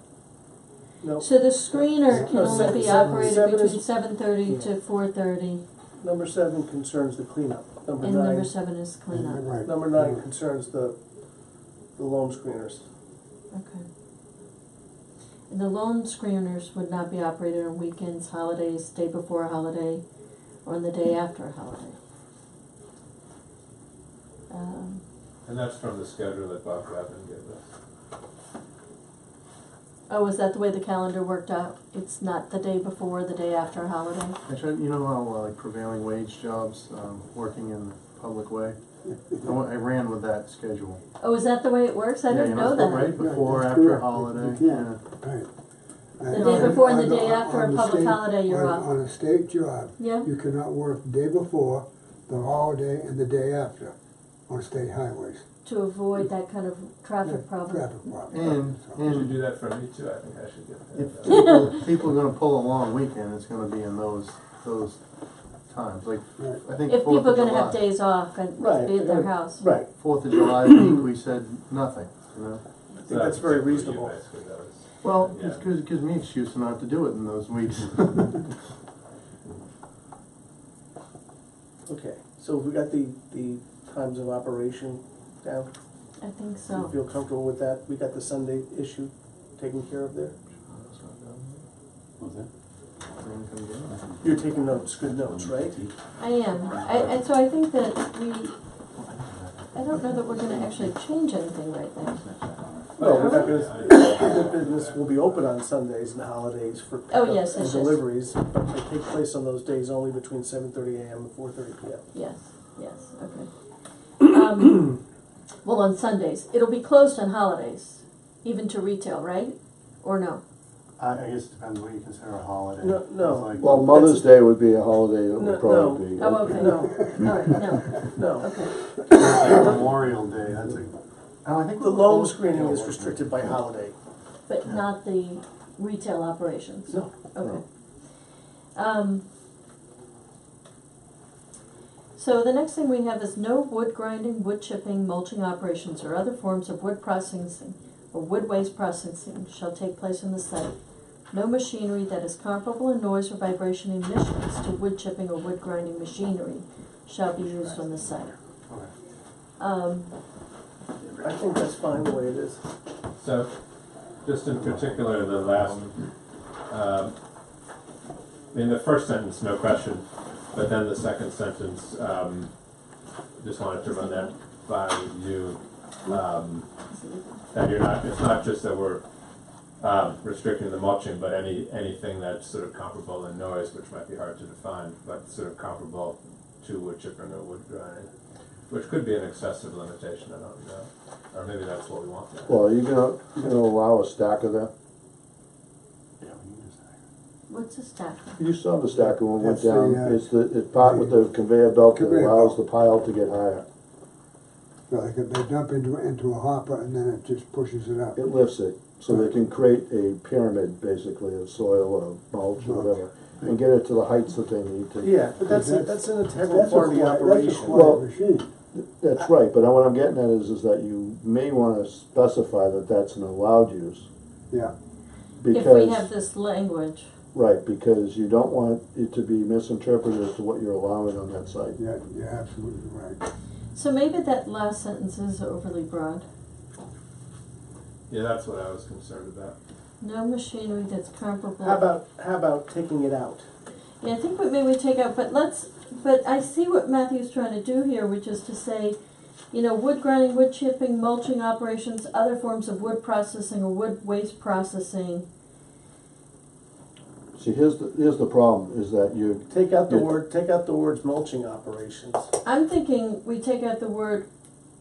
No, So the screener can No, only seven- be seven- operated seven is- between seven thirty to four thirty, number seven concerns the cleanup. Number and number nine, seven is You're cleanup. right. number nine concerns the, the loan screeners. Okay. And the loan screeners would not be operated on weekends, holidays, day before a holiday, or on the day after a holiday. Um, And that's from the schedule that Bob Glavin gave us. oh, is that the way the calendar worked out? It's not the day before, the day after a holiday? I tried, you know how uh, like prevailing wage jobs, um, working in the public way? I wa- I ran with that schedule. Oh, is that the way it works? I Yeah, didn't you know that. Right before, Right, that's after correct. holiday, You yeah. can't. Right. The day before and the day after a On the public state- holiday, you're on- off. On a state job, Yeah, you cannot work day before, the holiday, and the day after on state highways. to avoid that kind of traffic Yeah, problem. Traffic problem. And- So- You and- should do that for me too, I think I should If get that. people, people are gonna pull a long weekend, it's gonna be in those, those times, like, Right. I think If people Fourth are of gonna have July. days off and Right, be at their and- house. Right, Fourth of July week, we said nothing, you know? I think that's very reasonable. Well, Yeah. it's 'cause- it gives me excuse to not to do it in those weeks. Okay, so we got the, the times of operation down. I think Do you so. feel comfortable with that? We got the Sunday issue taken care of there? Was that? You're taking notes, good notes, right? I am. I, and so I think that we, I don't know that we're gonna actually change anything right now. No, we're not gonna, the business will be open on Sundays and holidays for Oh, pickup yes, and yes, yes. deliveries, but they take place on those days only between seven thirty AM and four thirty PM. Yes, yes, okay. Um, Well, on Sundays. It'll be closed on holidays, even to retail, right? Or no? I, I guess it depends what you consider a holiday. No, no. It's like- Well, Mother's Day would be a holiday that No, would probably be. Oh, okay. All No, right, no, no, okay. Memorial Day, that's a. Oh, I think the loan screening is restricted by holiday. But not the retail operations? No. Okay. Um, so the next thing we have is no wood grinding, wood chipping, mulching operations, or other forms of wood processing or wood waste processing shall take place on the site. No machinery that is comparable in noise or vibration emissions to wood chipping or wood grinding machinery shall be used on the site. Okay. Um, I think that's fine the way it is. So, just in particular, the last, um, in the first sentence, no question, but then the second sentence, um, just wanted to run that by you. Um, that you're not, it's not just that we're, um, restricting the mulching, but any, anything that's sort of comparable in noise, which might be hard to define, but sort of comparable to wood chipping or wood grinding, which could be an excessive limitation, I don't know, or maybe that's what we want. Well, you gonna, you gonna allow a stack of that? what's this stack? You saw the stacker when it went That's the, down, uh, it's the, it's part with the conveyor belt that Conveyor allows belt. the pile to get higher. So they could, they dump into, into a hopper and then it just pushes it up. It lifts it, so they can create a pyramid, basically, of soil or mulch or whatever, and get it to the heights that they need to. Yeah, but that's, that's an integral That's a part of the quiet- That's a operation. quiet Well- machine. That's right, but what I'm getting at is, is that you may wanna specify that that's an allowed use, Yeah, If we have because, this language, right, because you don't want it to be misinterpreted as to what you're allowing on that site. yeah, you're absolutely right. so maybe that last sentence is overly broad. Yeah, that's what I was concerned about. No machinery that's comparable. How about, how about taking it out? Yeah, I think what maybe we take out, but let's, but I see what Matthew's trying to do here, which is to say, you know, wood grinding, wood chipping, mulching operations, other forms of wood processing or wood waste processing. See, here's the, here's the problem, is that you, Take out the Yeah. word, take out the words mulching operations. I'm thinking we take out the word